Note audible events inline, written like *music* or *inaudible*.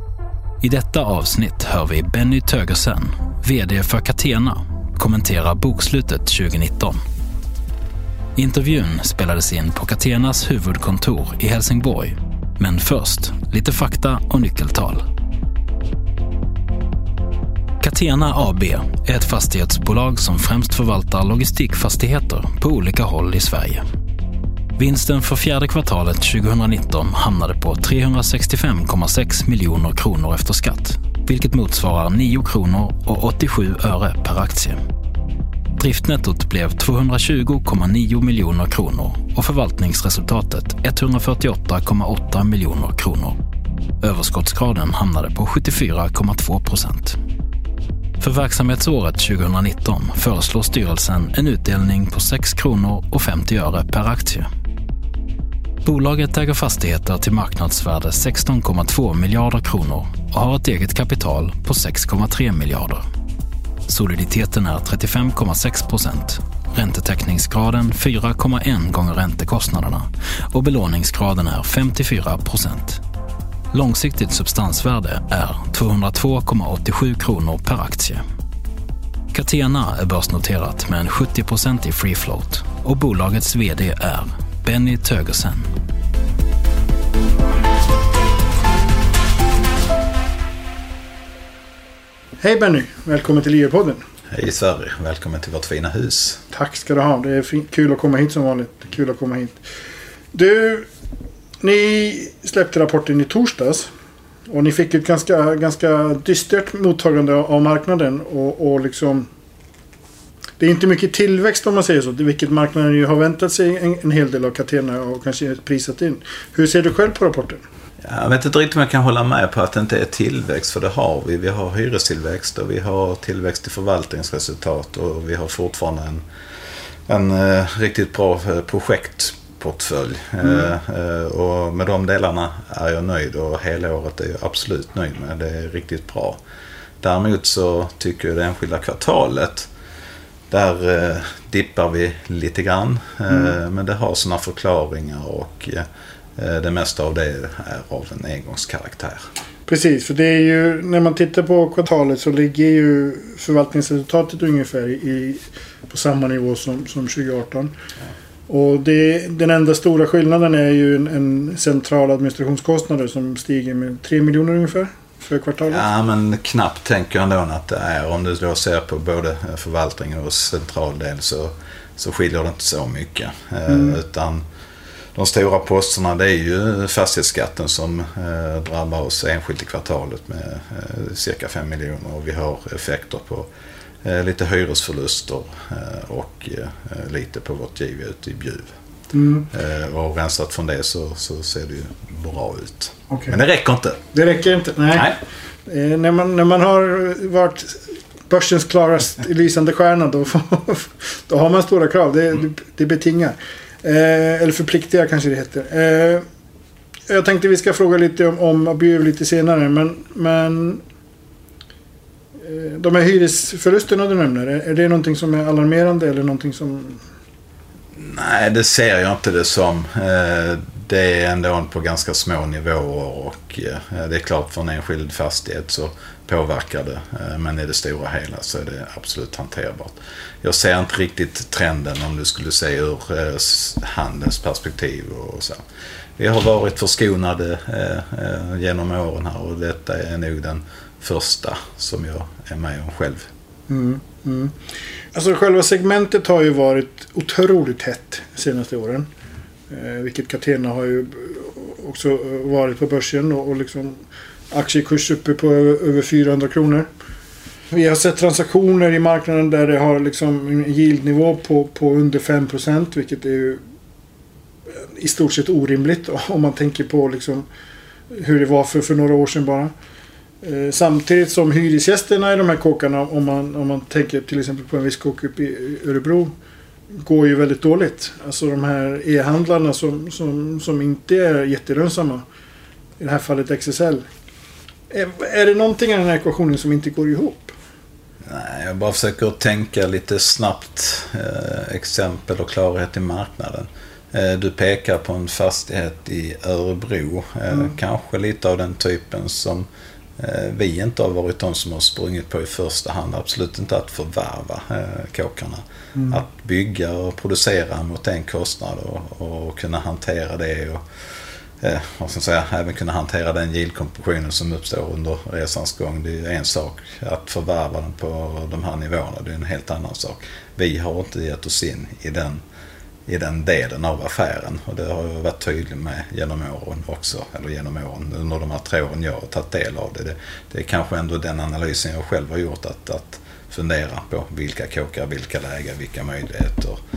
I detta avsnitt hör vi Benny Tögersen, VD för Catena, kommentera bokslutet 2019. Intervjun spelades in på Catenas huvudkontor i Helsingborg. Men först, lite fakta och nyckeltal. Catena AB är ett fastighetsbolag som främst förvaltar logistikfastigheter på olika håll i Sverige. Vinsten för fjärde kvartalet 2019 hamnade på 365,6 miljoner kronor efter skatt, vilket motsvarar 9 kronor och 87 öre per aktie. Driftnettot blev 220,9 miljoner kronor och förvaltningsresultatet 148,8 miljoner kronor. Överskottsgraden hamnade på 74,2 procent. För verksamhetsåret 2019 föreslår styrelsen en utdelning på 6 kronor och 50 öre per aktie. Bolaget äger fastigheter till marknadsvärde 16,2 miljarder kronor och har ett eget kapital på 6,3 miljarder. Soliditeten är 35,6 procent, räntetäckningsgraden 4,1 gånger räntekostnaderna och belåningsgraden är 54 procent. Långsiktigt substansvärde är 202,87 kronor per aktie. Catena är börsnoterat med en 70% i free float och bolagets VD är Benny Tögersen. Hej Benny, välkommen till IR-podden. Hej Sverige, välkommen till vårt fina hus. Tack ska du ha. Det är kul att komma hit som vanligt. Kul att komma hit. Du, ni släppte rapporten i torsdags. Och ni fick ett ganska, ganska dystert mottagande av marknaden. Och, och liksom... Det är inte mycket tillväxt om man säger så. Vilket marknaden ju har väntat sig en, en hel del av Catena och kanske prisat in. Hur ser du själv på rapporten? Jag vet inte riktigt om jag kan hålla med på att det inte är tillväxt, för det har vi. Vi har hyrestillväxt och vi har tillväxt i förvaltningsresultat och vi har fortfarande en, en uh, riktigt bra uh, projektportfölj. Mm. Uh, och med de delarna är jag nöjd och hela året är jag absolut nöjd med. Det är riktigt bra. Däremot så tycker jag det enskilda kvartalet där eh, dippar vi lite grann. Mm. Men det har sina förklaringar och Eh, det mesta av det är av en engångskaraktär. Precis, för det är ju när man tittar på kvartalet så ligger ju förvaltningsresultatet ungefär i, på samma nivå som, som 2018. Ja. Och det, den enda stora skillnaden är ju en, en central administrationskostnader som stiger med 3 miljoner ungefär för kvartalet. Ja, men knappt tänker jag ändå att det är. Om du då ser på både förvaltning och central del så, så skiljer det inte så mycket. Eh, mm. Utan de stora posterna det är ju fastighetsskatten som eh, drabbar oss enskilt i kvartalet med eh, cirka 5 miljoner och vi har effekter på eh, lite hyresförluster eh, och eh, lite på vårt giv ute i Bjuv. Mm. Eh, och rensat från det så, så ser det ju bra ut. Okay. Men det räcker inte. Det räcker inte, nej. nej. när, man, när man har varit börsens klarast lysande stjärna då, *laughs* då har man stora krav. Det, det, det betingar. Eh, eller förpliktiga kanske det heter. Eh, jag tänkte vi ska fråga lite om, om Abieu lite senare. Men, men eh, de här hyresförlusterna du nämner. Är det någonting som är alarmerande eller någonting som... Nej, det ser jag inte det som. Eh, det är ändå på ganska små nivåer och eh, det är klart för en enskild fastighet så påverkar det. Eh, men i det stora hela så är det absolut hanterbart. Jag ser inte riktigt trenden om du skulle se ur handelns perspektiv och så. Vi har varit förskonade genom åren här och detta är nog den första som jag är med om själv. Mm, mm. Alltså själva segmentet har ju varit otroligt hett de senaste åren. Eh, vilket Catena har ju också eh, varit på börsen och, och liksom aktiekurs uppe på över 400 kronor. Vi har sett transaktioner i marknaden där det har liksom en yieldnivå på, på under 5% vilket är ju eh, i stort sett orimligt *laughs* om man tänker på liksom hur det var för, för några år sedan bara. Eh, samtidigt som hyresgästerna i de här kåkarna, om man, om man tänker till exempel på en viss kåk uppe i Örebro, går ju väldigt dåligt. Alltså de här e-handlarna som, som, som inte är jättelönsamma. I det här fallet XSL. Är, är det någonting i den här ekvationen som inte går ihop? Nej, jag bara försöker tänka lite snabbt. Eh, exempel och klarhet i marknaden. Eh, du pekar på en fastighet i Örebro. Eh, mm. Kanske lite av den typen som eh, vi inte har varit de som har sprungit på i första hand. Absolut inte att förvärva kåkarna. Mm. Att bygga och producera mot en kostnad och, och kunna hantera det. Och, eh, vad ska säga, även kunna hantera den yieldkompressionen som uppstår under resans gång. Det är en sak. Att förvärva den på de här nivåerna, det är en helt annan sak. Vi har inte gett oss in i den, i den delen av affären och det har jag varit tydlig med genom åren också. Eller genom åren, under de här tre åren jag har tagit del av det. Det, det är kanske ändå den analysen jag själv har gjort att, att fundera på vilka kåkar, vilka lägen, vilka möjligheter